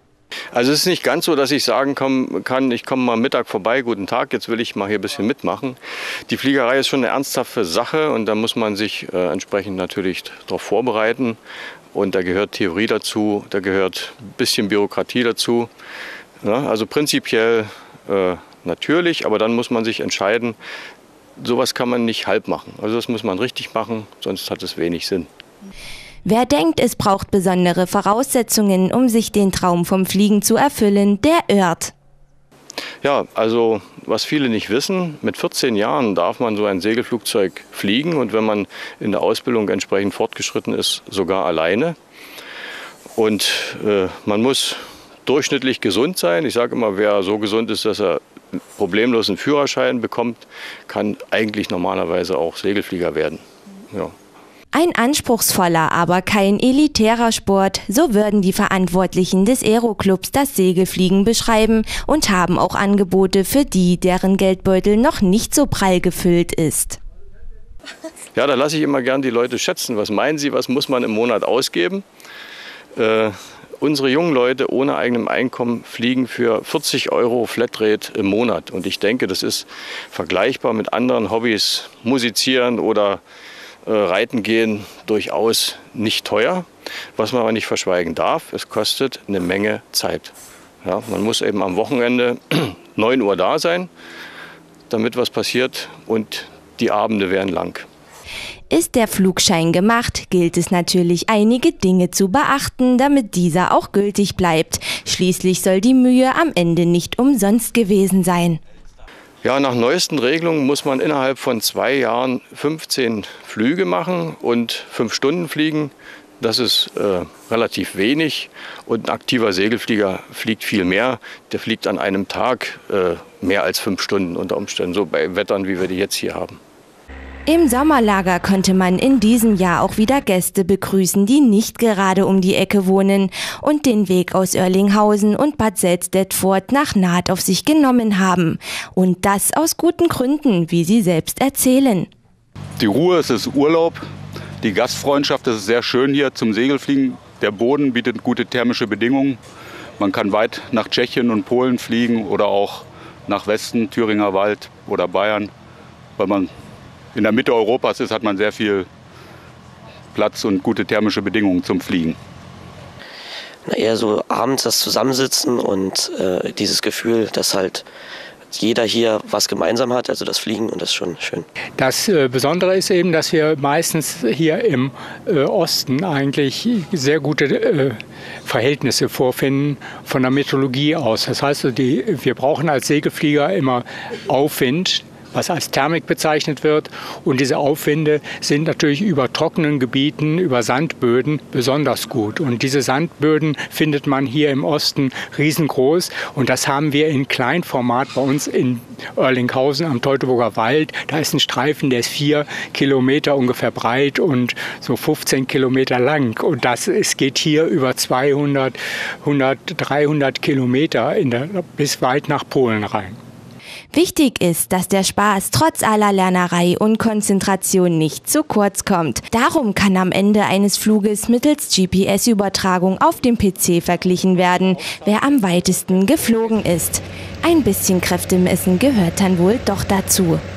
Also es ist nicht ganz so, dass ich sagen kann, ich komme mal Mittag vorbei, guten Tag, jetzt will ich mal hier ein bisschen mitmachen. Die Fliegerei ist schon eine ernsthafte Sache und da muss man sich äh, entsprechend natürlich darauf vorbereiten. Und da gehört Theorie dazu, da gehört ein bisschen Bürokratie dazu. Ja, also prinzipiell äh, natürlich, aber dann muss man sich entscheiden, sowas kann man nicht halb machen. Also das muss man richtig machen, sonst hat es wenig Sinn. Wer denkt, es braucht besondere Voraussetzungen, um sich den Traum vom Fliegen zu erfüllen, der irrt. Ja, also was viele nicht wissen, mit 14 Jahren darf man so ein Segelflugzeug fliegen und wenn man in der Ausbildung entsprechend fortgeschritten ist, sogar alleine. Und äh, man muss durchschnittlich gesund sein. Ich sage immer, wer so gesund ist, dass er problemlos einen Führerschein bekommt, kann eigentlich normalerweise auch Segelflieger werden. Ja. Ein anspruchsvoller, aber kein elitärer Sport, so würden die Verantwortlichen des Aeroclubs das Segelfliegen beschreiben und haben auch Angebote für die, deren Geldbeutel noch nicht so prall gefüllt ist. Ja, da lasse ich immer gern die Leute schätzen. Was meinen Sie, was muss man im Monat ausgeben? Äh, unsere jungen Leute ohne eigenem Einkommen fliegen für 40 Euro Flatrate im Monat. Und ich denke, das ist vergleichbar mit anderen Hobbys, musizieren oder Reiten gehen durchaus nicht teuer. Was man aber nicht verschweigen darf, es kostet eine Menge Zeit. Ja, man muss eben am Wochenende 9 Uhr da sein, damit was passiert und die Abende werden lang. Ist der Flugschein gemacht, gilt es natürlich einige Dinge zu beachten, damit dieser auch gültig bleibt. Schließlich soll die Mühe am Ende nicht umsonst gewesen sein. Ja, nach neuesten Regelungen muss man innerhalb von zwei Jahren 15 Flüge machen und fünf Stunden fliegen. Das ist äh, relativ wenig und ein aktiver Segelflieger fliegt viel mehr. Der fliegt an einem Tag äh, mehr als fünf Stunden unter Umständen, so bei Wettern, wie wir die jetzt hier haben. Im Sommerlager konnte man in diesem Jahr auch wieder Gäste begrüßen, die nicht gerade um die Ecke wohnen und den Weg aus Oerlinghausen und Bad Selstedt-Fort nach Naht auf sich genommen haben. Und das aus guten Gründen, wie sie selbst erzählen. Die Ruhe, es ist Urlaub. Die Gastfreundschaft, ist sehr schön hier zum Segelfliegen. Der Boden bietet gute thermische Bedingungen. Man kann weit nach Tschechien und Polen fliegen oder auch nach Westen, Thüringer Wald oder Bayern, weil man in der Mitte Europas ist, hat man sehr viel Platz und gute thermische Bedingungen zum Fliegen. Na, eher so abends das Zusammensitzen und äh, dieses Gefühl, dass halt jeder hier was gemeinsam hat, also das Fliegen und das ist schon schön. Das äh, Besondere ist eben, dass wir meistens hier im äh, Osten eigentlich sehr gute äh, Verhältnisse vorfinden von der Meteorologie aus. Das heißt, die, wir brauchen als Segelflieger immer Aufwind, was als Thermik bezeichnet wird. Und diese Aufwinde sind natürlich über trockenen Gebieten, über Sandböden besonders gut. Und diese Sandböden findet man hier im Osten riesengroß. Und das haben wir in Kleinformat bei uns in Erlinghausen am Teutoburger Wald. Da ist ein Streifen, der ist vier Kilometer ungefähr breit und so 15 Kilometer lang. Und das es geht hier über 200, 100, 300 Kilometer der, bis weit nach Polen rein. Wichtig ist, dass der Spaß trotz aller Lernerei und Konzentration nicht zu kurz kommt. Darum kann am Ende eines Fluges mittels GPS-Übertragung auf dem PC verglichen werden, wer am weitesten geflogen ist. Ein bisschen Kräftemessen gehört dann wohl doch dazu.